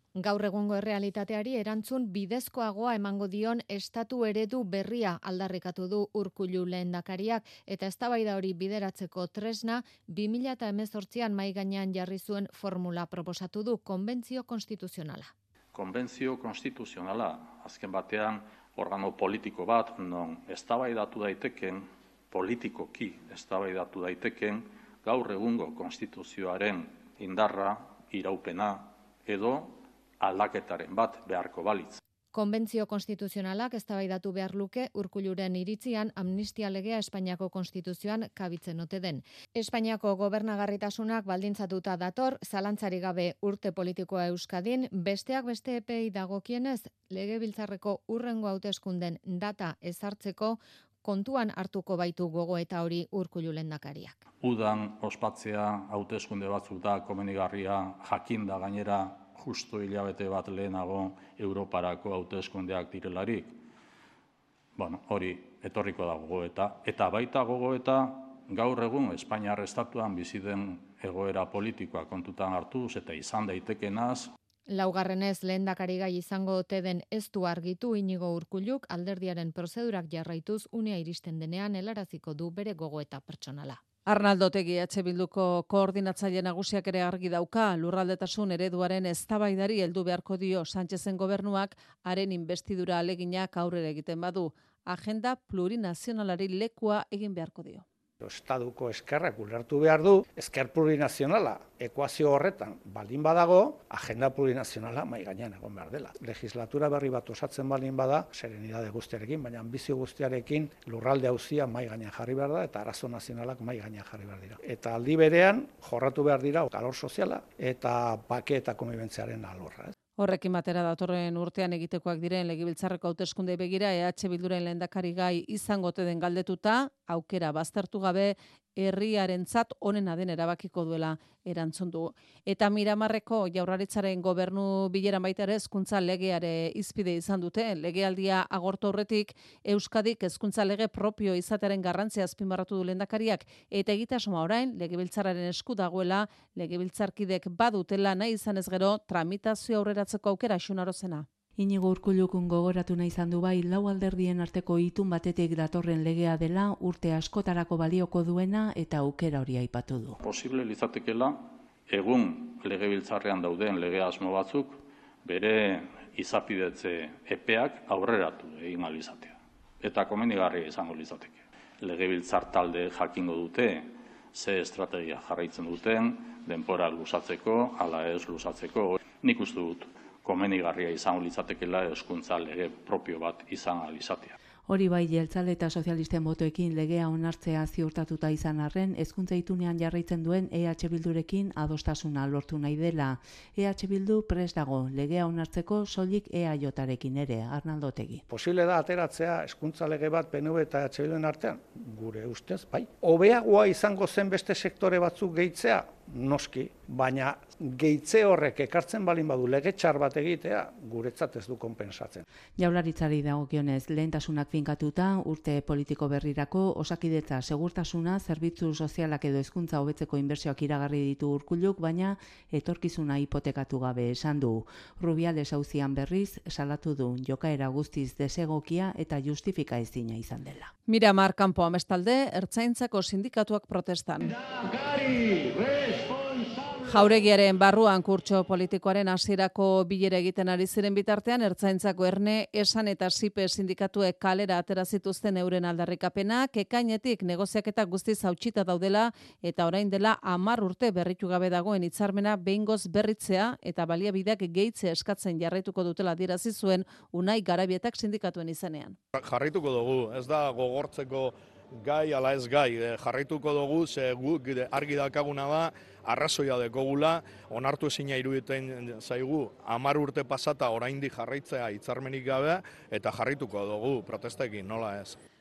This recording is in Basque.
Gaur egungo errealitateari erantzun bidezkoagoa emango dion estatu eredu berria aldarrikatu du Urkullu lehendakariak eta eztabaida hori bideratzeko tresna 2018an mai gainean jarri zuen formula proposatu du konbentzio konstituzionala. Konbentzio konstituzionala, azken batean, organo politiko bat, non eztabaidatu daiteken, politikoki eztabaidatu daiteken, gaur egungo konstituzioaren indarra, iraupena, edo aldaketaren bat beharko balitz. Konbentzio konstituzionalak eztabaidatu behar luke Urkulluren iritzian amnistia legea Espainiako konstituzioan kabitzen ote den. Espainiako gobernagarritasunak baldintzatuta dator, zalantzari gabe urte politikoa Euskadin, besteak beste epei dagokienez, legebiltzarreko urrengo hauteskunden data ezartzeko kontuan hartuko baitu gogo eta hori Urkullu lehendakariak. Udan ospatzea hauteskunde batzuk da komenigarria jakinda gainera justu hilabete bat lehenago Europarako hauteskundeak direlarik. Bueno, hori etorriko da gogoeta. Eta baita gogoeta gaur egun Espainiar estatuan bizi den egoera politikoa kontutan hartuz eta izan daitekenaz Laugarrenez lehendakari gai izango ote den ez du argitu inigo urkulluk alderdiaren prozedurak jarraituz unea iristen denean helaraziko du bere gogoeta pertsonala. Arnaldo Tegi EH Bilduko koordinatzaile nagusiak ere argi dauka lurraldetasun ereduaren eztabaidari heldu beharko dio Sánchezen gobernuak haren investidura aleginak aurrera egiten badu. agenda plurinazionalari lekua egin beharko dio. Estaduko eskerrak ulertu behar du, esker plurinazionala ekuazio horretan baldin badago, agenda plurinazionala mai gainean egon behar dela. Legislatura berri bat osatzen baldin bada, serenidade guztiarekin, baina ambizio guztiarekin lurralde hauzia mai gainean jarri behar da, eta arazo nazionalak mai gainean jarri behar dira. Eta aldi berean, jorratu behar dira, alor soziala eta bake eta konbibentziaren alorra. Horrekin batera datorren urtean egitekoak diren legibiltzarreko hauteskunde begira EH Bilduren lehendakari gai izango den galdetuta, aukera baztertu gabe herriarentzat onena den erabakiko duela erantzun du. Eta Miramarreko Jaurlaritzaren gobernu bileran baita ere hezkuntza legeare izpide izan dute. Legealdia agortu aurretik Euskadik hezkuntza lege propio izatearen garrantzia azpimarratu du lehendakariak eta egitasmoa orain legebiltzarraren esku dagoela legebiltzarkidek badutela nahi izan ez gero tramitazio aurreratzeko aukera xunarozena. Inigo urkulukun gogoratu nahi izan du bai lau alderdien arteko itun batetik datorren legea dela urte askotarako balioko duena eta aukera hori aipatu du. Posible lizatekela egun legebiltzarrean dauden lege asmo batzuk bere izapidetze epeak aurreratu egin alizatea. Eta komenigarria izango lizateke. Legebiltzar talde jakingo dute ze estrategia jarraitzen duten, denpora lusatzeko, ala ez lusatzeko. Nik uste dut, komenigarria izango litzatekeela eskuntza lege propio bat izan alizatea. Hori bai jeltzale eta sozialisten botoekin legea onartzea ziurtatuta izan arren, hezkuntza itunean jarraitzen duen EH Bildurekin adostasuna lortu nahi dela. EH Bildu pres dago legea onartzeko soilik EAJarekin ere, Arnaldotegi. Posible da ateratzea hezkuntza lege bat PNV eta EH Bilduen artean? Gure ustez, bai. Hobeagoa izango zen beste sektore batzuk gehitzea? Noski, baina gehitze horrek ekartzen balin badu lege txar bat egitea, guretzat ez du konpensatzen. Jaularitzari dagokionez lehentasunak finkatuta urte politiko berrirako osakidetza segurtasuna, zerbitzu sozialak edo hezkuntza hobetzeko inbertsioak iragarri ditu urkuluk, baina etorkizuna hipotekatu gabe esan du. Rubiales auzian berriz salatu du jokaera guztiz desegokia eta justifika ezina izan dela. Mira Mar Campo Amestalde, Ertzaintzako sindikatuak protestan. Jauregiaren barruan kurtso politikoaren hasierako bilera egiten ari ziren bitartean ertzaintzako erne esan eta sipe sindikatuek kalera atera zituzten euren aldarrikapenak ekainetik negoziaketa guztiz hautsita daudela eta orain dela hamar urte berritu gabe dagoen hitzarmena behingoz berritzea eta baliabideak gehitze eskatzen jarraituko dutela dirazi zuen Unai Garabietak sindikatuen izenean. Jarraituko dugu, ez da gogortzeko gai ala ez gai e, jarraituko dugu ze guk argi dakaguna da arrazoia dekogula onartu ezina iruditen zaigu hamar urte pasata oraindik jarraitzea hitzarmenik gabe eta jarraituko dugu protestekin nola ez